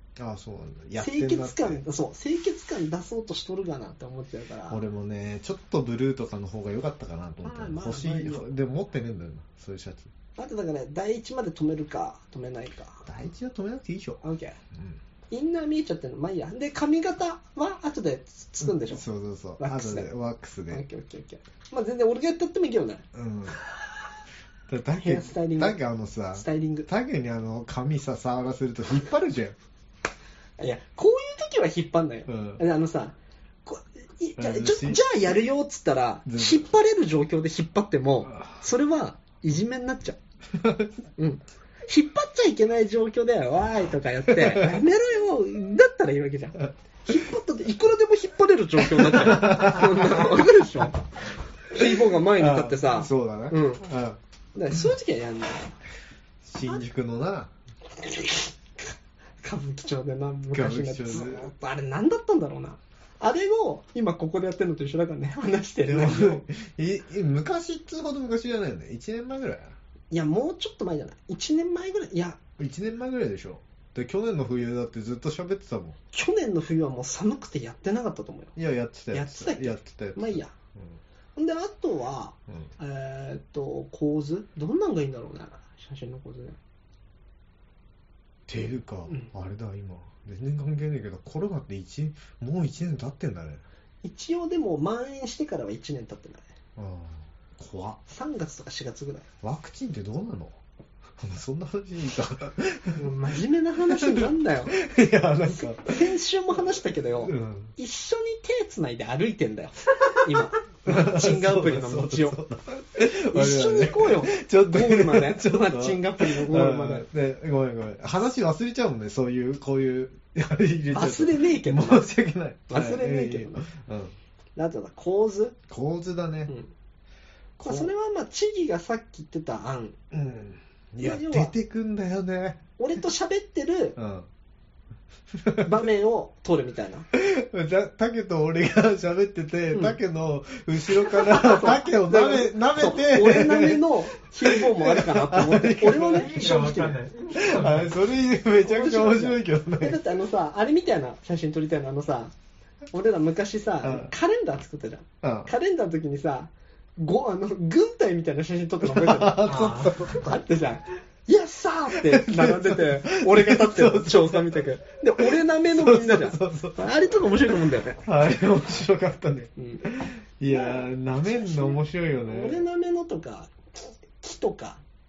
ああ、そうなんだ。やって清んなっ潔て感、そう、清潔感出そうとしとるがなって思っちゃうから。俺もね、ちょっとブルーとかの方が良かったかなと思ってあーまあ欲しまあいいいよ。でも持ってねえんだよな、そういうシャツ。あとだから、第一まで止めるか、止めないか。第一は止めなくていいでしょ。あ OK。うん。インナー見えちゃってるの、まあいいや。で、髪型は後でつつくんでしょ。そうそうそう。ワッあクスとでで、ワックスオッで。ケーオッケーオッケー。まあ全然俺がやってってもいいけどね。うん。だだヘけアスタイリンど、グだけどあのさス、タイリング。タゲにあの髪さ、触らせると引っ張るじゃん。いや、こういう時は引っ張んないよ。うんあのさ、こいじゃあうんちょじゃあやるよっつったら、ず引 っ張れる状況で引っ張っても、それはいじめになっちゃう。うん。引っ張っちゃいけない状況で、わーいとかやって、やめろよ、だったらいいわけじゃん。引っ張ったって、いくらでも引っ張れる状況になっち ゃう。そんなの、わかるでしょキーボーが前に立ってあさ、そうだね。うんうん。だからそういう時はやんない。新宿のな、歌舞伎町で な、昔のやつ歌舞伎町でずーっとあれ何だったんだろうな。あれを、今ここでやってるのと一緒だ からね、話してでるも内容。、いい昔っつうほど昔じゃないよね。1年前ぐらいいや、もうちょっと前じゃない ?1 年前ぐらい。いや、 ?1 年前ぐらいでしょ。で、去年の冬だってずっと喋ってたもん。去年の冬はもう寒くてやってなかったと思うよ。いや、やってたやってたっけやってたやってたまあいいや。ほんで、あとは、うんうんえーっと、構図どんなんがいいんだろうね。写真の構図ね。ていうか、んあれだ、今。全然関係ないけど、コロナって一もう1年経ってんだね。一応でも、蔓延してからは1年経ってない。ああ、怖っ。 3月とか4月ぐ らい。ワクチンってどうなの そんな話いいか。もう真面目な話になんだよ。いや、なんか、先週も話したけどよ。うん。一緒に手つないで歩いてんだ よ、今、マッチングアプリの道を。一緒に行こうよ、ちょっとゴールまで、マ ちょっとッチングアプリのゴールまで。ね、ごめんごめん。話忘れちゃうもんね、そういう、こういう、 あれ入れちゃうと忘れねえけどな申し訳ない。忘れねえけどなはいいいいうん。あとだ、構図、構図だうね。んこまうあ、それはまあ、知義がさっき言ってた案、うん。いや、まあ要は出てくんだよね。俺と喋ってるうん。場面を撮るみたいな、だタケと俺が喋ってて、うんタケの後ろからタケを舐め、舐そうめて、俺なりのヒーボーもあるかなと思 って、俺はね、正直わかんないあれそれめちゃくちゃ面白いけどえだねっ。てあのさ、あれみたいな写真撮りたいの、あのさ、俺ら昔うんさ、カレンダー作ったじゃん。うんカレンダーの時にさ、ごあの軍隊みたいな写真撮ったの覚え てるああったじゃん。イエッサーって並んでて、俺が立ってる調査みたく。で、俺なめのみんなじゃん。そうそうあれとか面白いと思うんだよね。あれ面白かっ たね。うん、いやー、舐めんの面白いよ俺ね。なめのとか、木木とか、